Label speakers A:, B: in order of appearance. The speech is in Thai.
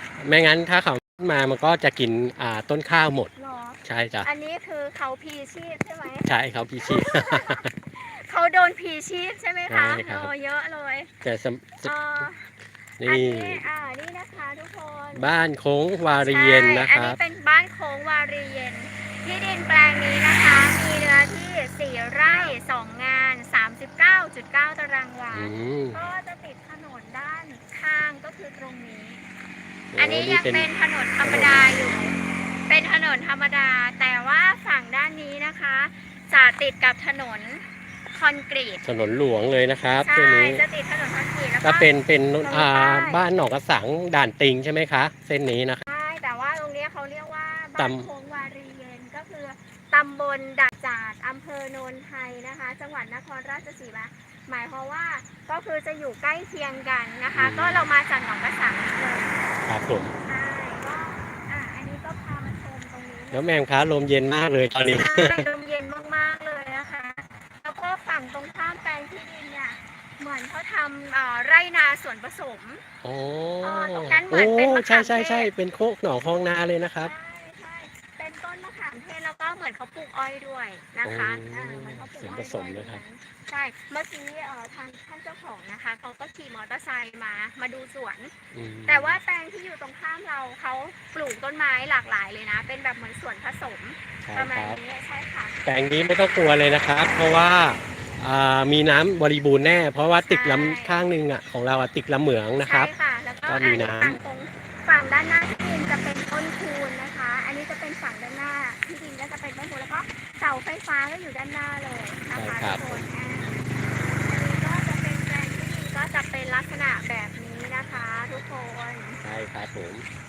A: ไม่งั้นถ้าเขามามันก็จะกินอ่าต้นข้าวหมด
B: เหรอ
A: ใช่จ้ะ
B: อันนี้คือเขาพีชีพใช่ไหม
A: ใช่เขาพี่ชีพ
B: เขาโดนพีชีพใช่ไหมคะ
A: ใช่ครับ
B: โอ้เยอะเลย
A: แต่สม
B: เอ่ออัน
A: นี่
B: นี้อ่านี่นะคะทุกคน
A: บ้านโค้งวารีเย็นนะค
B: ใช่
A: รั
B: อั
A: บ
B: นี้เป็นบ้านโค้งวารีเย็น ที่ดินแปลงนี้นะคะ มีเนื้อที่4ไร่2งาน 39.9 ตารางวา
A: อืม
B: ก็จะติดถนนด้านข้างก็คือตรงนี้
A: โอั
B: นนี้ยังเป็นถนนธรรมดาอยู่ เป็นถนนธรรมดา แต่ว่าฝั่งด้านนี้นะคะ จะติดกับถนนคอนกรีต
A: ถนนหลวงเลยนะครับ
B: ใช่
A: ตัวนี้
B: จะติดถนนคอนกรีตแล้ว
A: ก็
B: ก็
A: เป็นเป็น
B: ตรง
A: อ่า
B: ใต้
A: บ้านหนองกระสังด่านติงใช่ไหมคะ เส้นนี้นะครับ
B: ใช่แต่ว่าตรงเนี้ยเขาเรียกว่าบ้าน
A: ตำ
B: โค้งวารีเย็นก็คือ ตำบลดักจาดอำเภอโนนไทยนะคะ จังหวัดนครราชสีมา หมายความว่าก็คือจะอยู่ใกล้เคียงกันนะคะ ก็เรามาจากหนองกระสังเลย
A: ครับผม
B: ใช่ก็อะอันนี้ก็พามาชมตรงนี้
A: แล้วแมมคะลมเย็นมากเลยตอนนี้
B: ใช่ลมเย็นมากๆเลยนะคะ แล้วก็ฝั่งตรงข้ามแปลงที่ดินเนี่ยเหมือนเขาทำเอ่อไร่นาสวนผสม
A: โอ้
B: อ๋อตรงนั้นเหมื
A: โอ้
B: อนเป็นมะขาม
A: ใช่ใช่ใช่
B: เทศ
A: เป็นโคกหนองคลองนาเลยนะครับ
B: ใช่ใช่เป็นต้นมะขามเทศแล้วก็เหมื อนเขาปลูกอ้อยด้วยนะคะ
A: โอ้
B: อ่าเหมือนเขาปลูกอ้อย
A: ส่วนผสมนะครับ
B: ด้วยใช่เมื่อกี้เอ่อทางท่านเจ้าของนะคะเขาก็ขี่มอเตอร์ไซค์มามาดูสวน
A: อืม
B: แต่ว่าแปลงที่อยู่ตรงข้ามเราเขาปลูกต้นไม้หลากหลายเลยนะ เป็นแบบเหมือนสวนผสม
A: ใช่
B: ประมาณ
A: ครับ
B: นี้ใช่ค่ะ
A: แปลงนี้ไม่ต้องกลัวเลยนะครับ เพราะว่าอ่ามีน้ำบริบูรณ์แน่ เพราะว่าติดลำข้างหนึ่งอะของเราอะติดลำเหมืองนะครับ
B: ใช่ค่ะ แล้วก็
A: ก็
B: อัน
A: มี
B: นี้
A: น้ำ
B: ฝั่งตรงฝั่งด้านหน้าที่ดินจะเป็นต้นคูนนะคะ อันนี้จะเป็นฝั่งด้านหน้า สาไฟฟ้าก็อยู่ด้านหน้าเลยนะคะทุกคนอ่าอันนี้ก็จะเป็นแปลงที่ดินก็จะเป็นลักษณะแบบนี้นะคะ ทุกคน
A: ใช่ครับผม